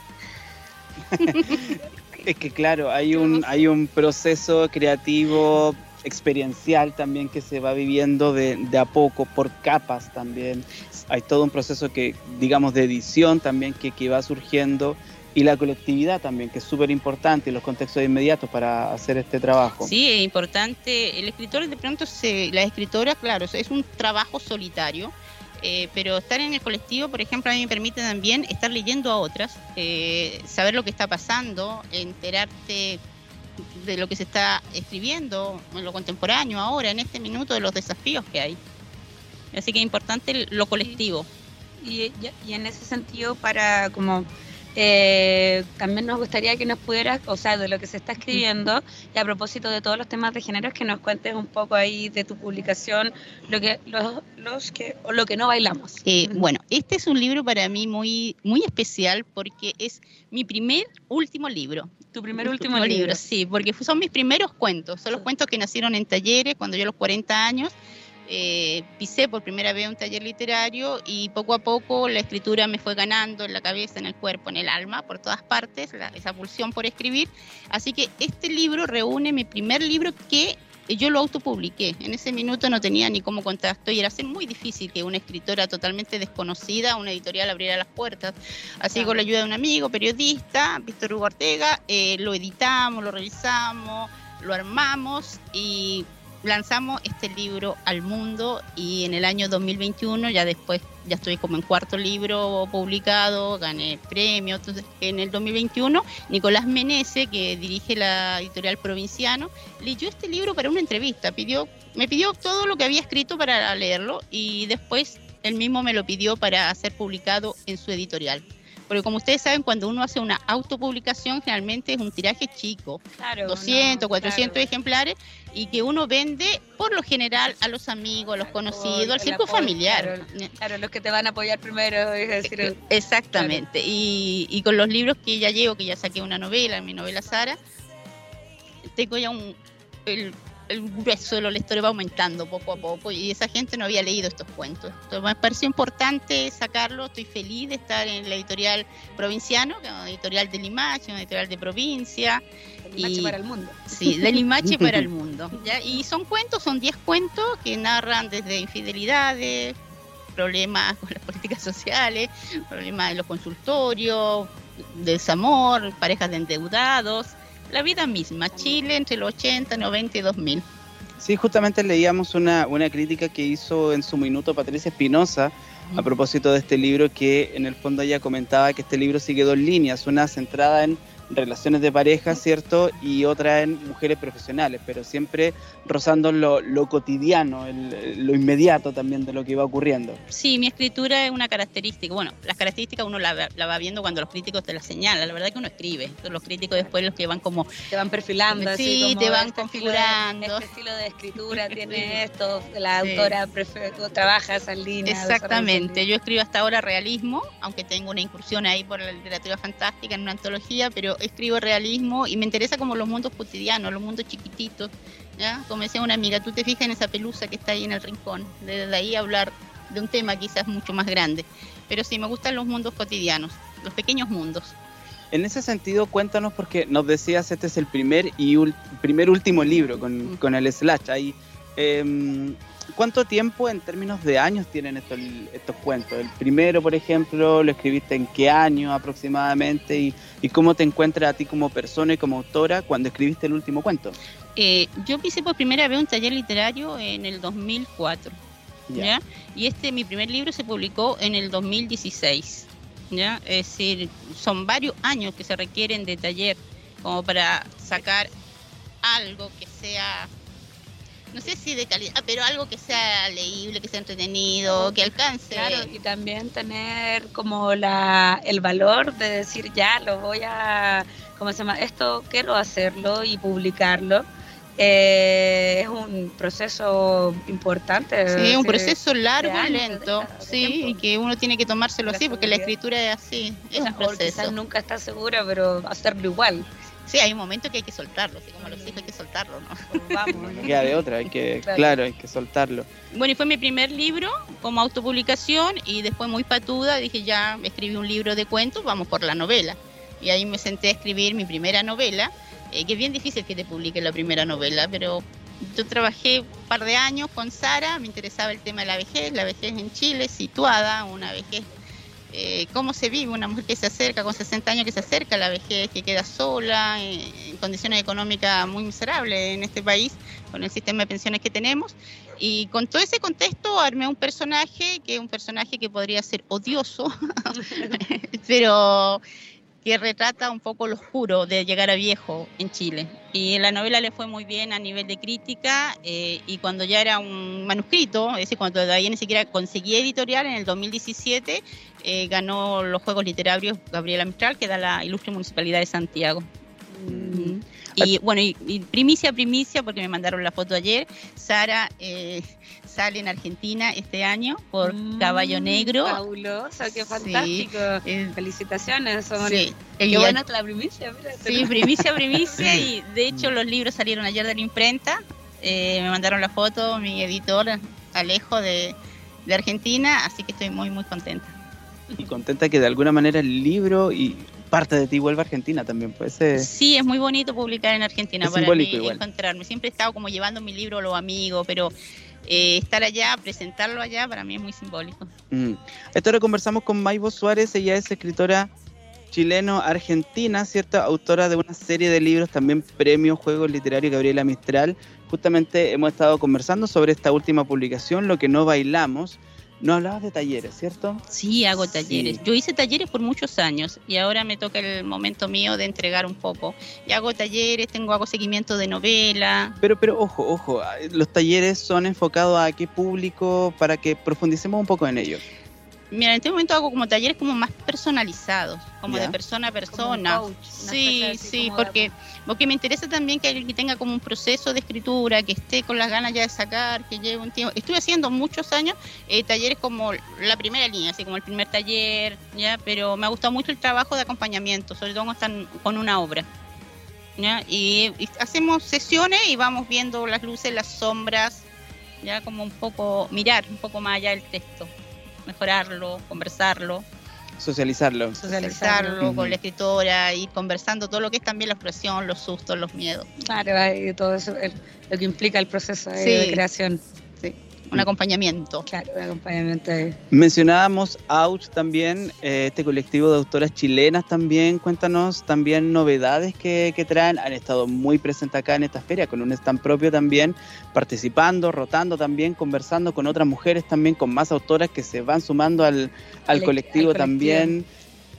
es que claro, hay un, hay un proceso creativo, experiencial también que se va viviendo de, a poco, por capas también. Hay todo un proceso que, digamos, de edición también que, que va surgiendo y la colectividad también, que es súper importante y los contextos inmediatos para hacer este trabajo. Sí, es importante. El escritor de pronto, se, la escritora, claro, es un trabajo solitario eh, pero estar en el colectivo, por ejemplo, a mí me permite también estar leyendo a otras, eh, saber lo que está pasando, enterarte de lo que se está escribiendo en lo contemporáneo ahora, en este minuto, de los desafíos que hay. Así que es importante lo colectivo. Y, y en ese sentido, para como eh, también nos gustaría que nos pudieras, o sea, de lo que se está escribiendo, y a propósito de todos los temas de género, que nos cuentes un poco ahí de tu publicación, lo que, los, que, o lo que no bailamos. Eh, bueno, este es un libro para mí muy, muy especial porque es mi primer último libro. Tu primer último, libro. Sí, porque son mis primeros cuentos, son los cuentos que nacieron en talleres cuando yo a los 40 años eh, pisé por primera vez un taller literario y poco a poco la escritura me fue ganando en la cabeza, en el cuerpo, en el alma, por todas partes, esa pulsión por escribir. Así que este libro reúne mi primer libro que yo lo autopubliqué. En ese minuto no tenía ni cómo contacto y era muy difícil que una escritora totalmente desconocida, una editorial abriera las puertas. Así con la ayuda de un amigo, periodista, Víctor Hugo Ortega, eh, lo editamos, lo revisamos, lo armamos y lanzamos este libro al mundo y en el año 2021, ya después, ya estoy como en cuarto libro publicado, gané premio. Entonces, en el 2021, Nicolás Menese, que dirige la editorial Provinciano, leyó este libro para una entrevista. Pidió, me pidió todo lo que había escrito para leerlo y después él mismo me lo pidió para ser publicado en su editorial. Porque como ustedes saben, cuando uno hace una autopublicación, generalmente es un tiraje chico, 200, 400 ejemplares, y que uno vende por lo general a los amigos, a los conocidos, al círculo familiar. Claro, los que te van a apoyar primero. Es decir, eh, Exactamente. Y, y, con los libros que ya llevo, que ya saqué una novela, mi novela Sara, tengo ya un, el el grueso de los lectores va aumentando poco a poco y esa gente no había leído estos cuentos. Entonces me pareció importante sacarlo, estoy feliz de estar en la editorial provinciano, que es una editorial de Limache, una editorial de provincia. Limache para el mundo. Sí, de Limache para el mundo. ¿ya? Y son cuentos, son 10 cuentos que narran desde infidelidades, problemas con las políticas sociales, problemas en los consultorios, desamor, parejas de endeudados, la vida misma, Chile entre los 80, 90 y 2000. Sí, justamente leíamos una, una crítica que hizo en su minuto Patricia Espinosa a propósito de este libro que en el fondo ella comentaba que este libro sigue dos líneas, una centrada en relaciones de pareja, ¿cierto? Y otra en mujeres profesionales, pero siempre rozando lo, cotidiano, lo inmediato también de lo que iba ocurriendo. Sí, mi escritura es una característica. Bueno, las características uno la, va viendo cuando los críticos te las señalan. La verdad es que uno escribe. Los críticos después los que van como... Te van perfilando. Sí, te van este configurando. este estilo de escritura tiene esto, la autora trabaja esa línea. Exactamente. Yo escribo hasta ahora realismo, aunque tengo una incursión ahí por la literatura fantástica en una antología, pero escribo realismo y me interesa como los mundos cotidianos, los mundos chiquititos. ¿ya? Como decía una amiga, tú te fijas en esa pelusa que está ahí en el rincón, desde ahí hablar de un tema quizás mucho más grande. Pero sí, me gustan los mundos cotidianos, los pequeños mundos. En ese sentido, cuéntanos, porque nos decías, este es el primer y primer último libro con, con el Slash. Ahí, eh, ¿Cuánto tiempo en términos de años tienen estos, estos cuentos? El primero, por ejemplo, lo escribiste en qué año aproximadamente y, y cómo te encuentras a ti como persona y como autora cuando escribiste el último cuento. Eh, yo hice por primera vez un taller literario en el 2004, ¿ya? Y este, mi primer libro, se publicó en el 2016, ¿ya? Es decir, son varios años que se requieren de taller como para sacar algo que sea no sé si de calidad, pero algo que sea leíble, que sea entretenido, que alcance. Claro, y también tener como la, el valor de decir, ya, lo voy a, ¿cómo se llama? Esto quiero hacerlo y publicarlo. Eh, es un proceso importante. Sí, un proceso largo y lento, sí, y que uno tiene que tomárselo así, porque la escritura es así, es un proceso. nunca está segura, pero hacerlo igual. Sí, hay un momento que hay que soltarlo, así como los hijos hay que soltarlo, ¿no? Pues vamos, no queda de otra, hay que, claro. hay que soltarlo. Bueno, y fue mi primer libro como autopublicación y después muy patuda dije ya escribí un libro de cuentos, vamos por la novela. Y ahí me senté a escribir mi primera novela, eh, que es bien difícil que te publique la primera novela, pero yo trabajé un par de años con Sara, me interesaba el tema de la vejez, la vejez en Chile, situada, una vejez eh, cómo se vive una mujer que se acerca con 60 años, que se acerca a la vejez, que queda sola, eh, en condiciones económicas muy miserables en este país, con el sistema de pensiones que tenemos. Y con todo ese contexto armé un personaje, que es un personaje que podría ser odioso, pero que retrata un poco lo oscuro de llegar a viejo en Chile. Y la novela le fue muy bien a nivel de crítica eh, y cuando ya era un manuscrito, es decir, cuando todavía ni siquiera conseguí editorial, en el 2017 eh, ganó los Juegos Literarios Gabriela Mistral, que da la ilustre Municipalidad de Santiago. Mm. Y bueno, y, primicia, primicia, porque me mandaron la foto ayer, Sara eh, sale en Argentina este año por mm, Caballo Negro. Fabuloso, qué fantástico. Felicitaciones. Sí, qué buena la primicia. Sí, primicia, primicia. y de hecho los libros salieron ayer de la imprenta. Eh, me mandaron la foto mi editor Alejo de, de Argentina, así que estoy muy, muy contenta. Y contenta que de alguna manera el libro y parte de ti vuelve a Argentina también, pues. Sí, es muy bonito publicar en Argentina para mí, encontrarme. Siempre he estado como llevando mi libro a los amigos, pero eh, estar allá, presentarlo allá, para mí es muy simbólico. Mm. Esto ahora conversamos con Maibo Suárez, ella es escritora chileno-argentina, ¿cierto? Autora de una serie de libros, también premio Juegos Literarios Gabriela Mistral. Justamente hemos estado conversando sobre esta última publicación, Lo que no bailamos. No hablabas de talleres, ¿cierto? Sí, hago talleres. Yo hice talleres por muchos años y ahora me toca el momento mío de entregar un poco. Y hago talleres, tengo hago seguimiento de novela. Pero, pero ojo, ojo, los talleres son enfocados a qué público para que profundicemos un poco en ello. Mira, en este momento hago como talleres como más personalizados, como de persona a persona. sí, sí, porque, porque me interesa también que alguien que tenga como un proceso de escritura, que esté con las ganas ya de sacar, que lleve un tiempo. Estuve haciendo muchos años eh, talleres como la primera línea, así como el primer taller, ya, pero me ha gustado mucho el trabajo de acompañamiento, sobre todo cuando están con una obra. ¿ya? Y, y hacemos sesiones y vamos viendo las luces, las sombras, ya como un poco mirar un poco más allá del texto mejorarlo, conversarlo. Socializarlo. Socializarlo con la escritora, ir conversando todo lo que es también la expresión, los sustos, los miedos. Claro, todo eso, lo que implica el proceso de creación un acompañamiento. Claro, un acompañamiento. Mencionábamos Ouch también, eh, este colectivo de autoras chilenas también. Cuéntanos también novedades que, que, traen. Han estado muy presentes acá en esta feria, con un stand propio también, participando, rotando también, conversando con otras mujeres también, con más autoras que se van sumando al, al, colectivo, también.